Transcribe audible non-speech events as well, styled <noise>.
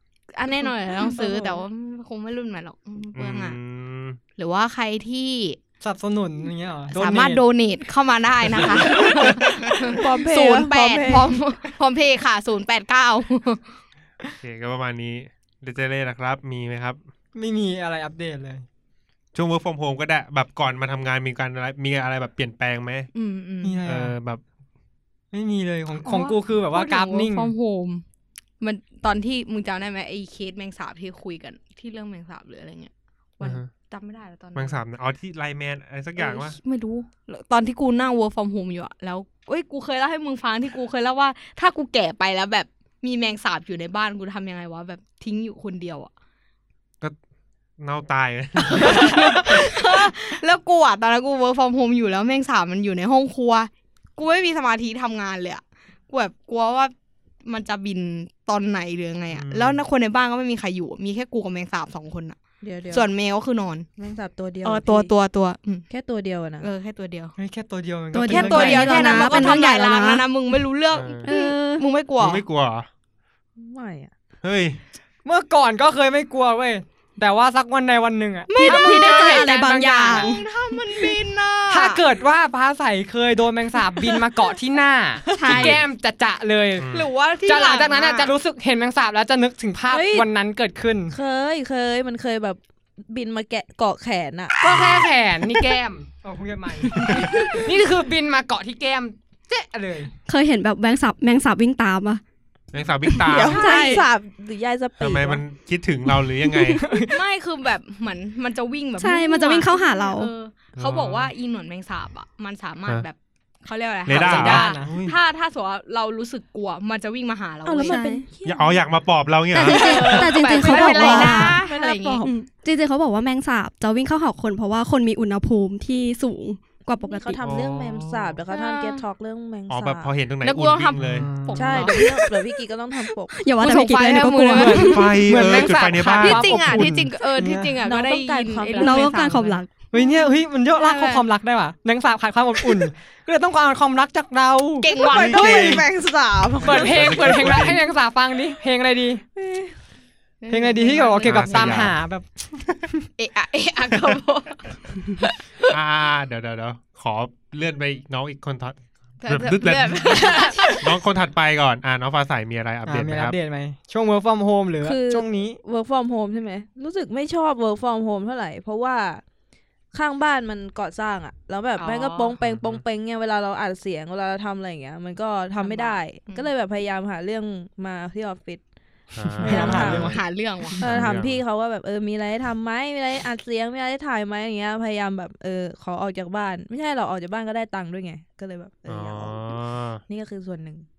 อันแน่นอนแหละต้องซื้อ โอ้โห แต่ว่าคงไม่รุ่นใหม่หรอกเปลืองอ่ะ อืม หรือว่าใครที่ สนับสนุนอย่างเงี้ยเหรอ สามารถโด Donate เนทเข้ามาได้นะคะ พร้อมเพย์ ศูนย์แปดพ พร้ ร้ อ อ ม มพร้อมเพย์ค่ะศูนย์แปดเก้า โอเคก็ประมาณนี้เดเจเล่นะครับ มีไหมครับ ไม่มีอะไรอัปเดตเลย ช่วง work from home ก็ได้แบบก่อนมาทำงานมีการอะไรมีอะไรแบบเปลี่ยนแปลงไหม อืมอืม มีอะไร เอ อ่ะ อแบบ ไม่มีเลยของของกูคือแบบว่ากราฟนิ่ง ฟอร์มโฮมมันตอนที่มึงจำได้ไหมไอ้เคสแมงสาบที่คุยกันที่เรื่องแมงสาบหรืออะไรเงี้ยวันจำไม่ได้แล้วตอนนั้น บางสามนะอ๋อที่ไลแมนอะไรสักอย่างว่า เไม่รู้ ตอนที่กูนั่ง work from home อยู่อะแล้วเอ้ยกูเคยเล่าให้มึงฟังที่กูเคยเล่าว่า ถ้ากูแก่ไปแล้วแบบมีแมงสาบอยู่ในบ้านกูทำยังไงวะแบบทิ้งอยู่คนเดียวอะ ก็เน่าตาย แล้วกูอ่ะตอนนั้นกู work from home อยู่แล้วแมงสาบมันอยู่ในห้องครัว กูไม่มีสมาธิทำงานเลยอ่ะกูแบบกลัวว่ามันจะบินตอนไหนหรือไงอ่ะ อืม แล้วคนในบ้านก็ไม่มีใครอยู่ มีแค่กูกับแมงสาบสองคนอ่ะ เดี๋ยวเดี๋ยว ส่วนเมลก็คือนอน แมงสาบตัวเดียว เออตัวตัวตัวอืม แค่ตัวเดียวอะนะ เออแค่ตัวเดียว เฮ้ยแค่ตัวเดียวมันก็ ตัว ป็น แค่ตัวเดียว รื่องใหญ่ แค่นั้น แล้ มั วน นะ ก็ทำใหญ่ เป็นลามแล้วเรื่องใหญ่แล้วนะ นะมึงไม่รู้เรื่อง เออ มึงไม่กลัว มึงไม่กลัวเหรอ ไม่อะ เฮ้ย เมื่อก่อนก็เคยไม่กลัวเว้ยแต่ว่าสักวันใดวันหนึ่งอะ ไม่ได้ ถ้ามึ ไม่ได้ เหตุ เจออะไรบางอย่าง มึงถ้ามันบินน่ะ ถ้าเกิดว่าพระใสเคยโดนแมงสาบบินมาเกาะที่หน้า ใช่ ที่แก้มจะจะๆเลย อืม หรือว่าที่ จะหลังจากนั้นอะ อ จะรู้สึกเห็นแมงสาบแล้วจะนึกถึงภาพ เฮ้ย วันนั้นเกิดขึ้น เคยเคยมันเคยแบบบินมาแกะเกาะแขนอะ ก็แค่แขนนี่แก้มเอา <laughs> คุยกันใหม่ นี่คือบินมาเกาะที่แก้มเจ๊ะเลย เคยเห็นแบบแมงสาบแมงสาบวิ่งตามปะ นางสาวบิ๊กตา เดี๋ยว ใช่ แมงสาบหรือยายสปีด ทำไมมัน วะ คิดถึงเราหรือยังไง ไม่คือแบบเหมือนมันจะวิ่งแบบ ใช่มันจะวิ่งเข้าหาเรา ออเขาบอกว่าอีหนวดแมงสาบอ่ะมันสามารถ ฮะ แบบเขาเรียกอะไร เรดาร์ ห ได้ เหรอ นะ อุ้ย ถ้าถ้าสมมติว่าเรารู้สึกกลัว มันจะวิ่งมาหาเรา อ้าวแล้วมันเป็น อยากอ๋ออยากมาปอบเราเนี่ย แต่ เหรอ จริงๆแต่จริงๆเขา ไม่ บอ เป็ ก นไร ว่า นะ ไม่ อะไร น่า อย่าง ปล งี้ อบ อืมจริงๆเขาบอกว่าแมงสาบจะวิ่งเข้าหาคนเพราะว่าคนมีอุณหภูมิที่สูงกว่าปก เขา ติ ทำเรื่องแมงสาบแล้วเขาทำเก็ตท็อกเรื่องแมง อ๋อ สา แบบพอบ เห็นตรงไหน แล้วกู อุ่น ต้อง วิ่ง ทำ เลย ผม ใช่ เหรอ เดี๋ยวเดี๋ยวพี่กีก็ต้องทำปก อย่าว่าแต่ กูสไม่ง คิด สัย เลยนะ นะ ก็ มึ ก ง ลัว นะ ไฟ เหมือน เออ แมง จุด สาบ ไฟในบ้าน ที่ ที่จริงอ่ะ ความอบอุ่น ที่จริงเออที่จริงอ่ะ น้ ก็ อง ได้ ต้องการ ยิน ความรัก ไเ น้องต้องการความรัก เฮ้ยเนี่ยเฮ้ยมันเยอะรักของความรักได้ว่ะแมงสาบขาดความอบอุ่น <laughs> ก็เลยต้องการความรักจากเรา เก่งว่ะ เฮ้ย เฮ้ยแมงสาบ เปิดเพลงเปิดเพลงรักให้แมงสาบฟังดิเพลงอะไรดี เพลงอะไรดีที่เกี่ยวกับเกี่ยวกับตามหาแบบ เอะอะเอะอะก็บอก อ่าเดี๋ยวเดี๋ยวเดี๋ยวขอเลื่อนไปน้องอีกคนทัด แต่ แบบดึ๊ดเลย น้องคนถัดไปก่อนอ่าน้องฟ้าใสมีอะไรอัปเด อ่า ตไห มีอะมไร ค อั รับ ปเดตไหมช่วง work from home หรือ คือ ช่วงนี้ work from home ใช่ไหม รู้สึกไม่ชอบ work from home เท่าไหร่ เพราะว่าข้างบ้านมันก่อสร้างอะแล้วแบบแม่งก็โปองเปงโปองเปงเนี่ยเวลาเราอัดเสียงเวลาเราทำอะไรอย่างเงี้ย มันก็ทำไม่ได้ ก็เลยแบบพยายามหาเรื่องมาที่ออฟฟิศ ไม่ ได้ถาม หาเรื่องว่ะ เออ ทำ ถาม ยัง พี่เขาว่าแบบเออมีอะไรให้ทำไหมมีอะไรให้อัดเสียงมีอะไรให้ถ่ายไหมอย่างเงี้ยพยายามแบบเออขอออกจากบ้าน ไม่ใช่หรอกออกจากบ้านก็ได้ตังค์ด้วยไง ก็เลยแบบเออ อ๋อ อยากออกนี่ก็คือส่วนหนึ่ง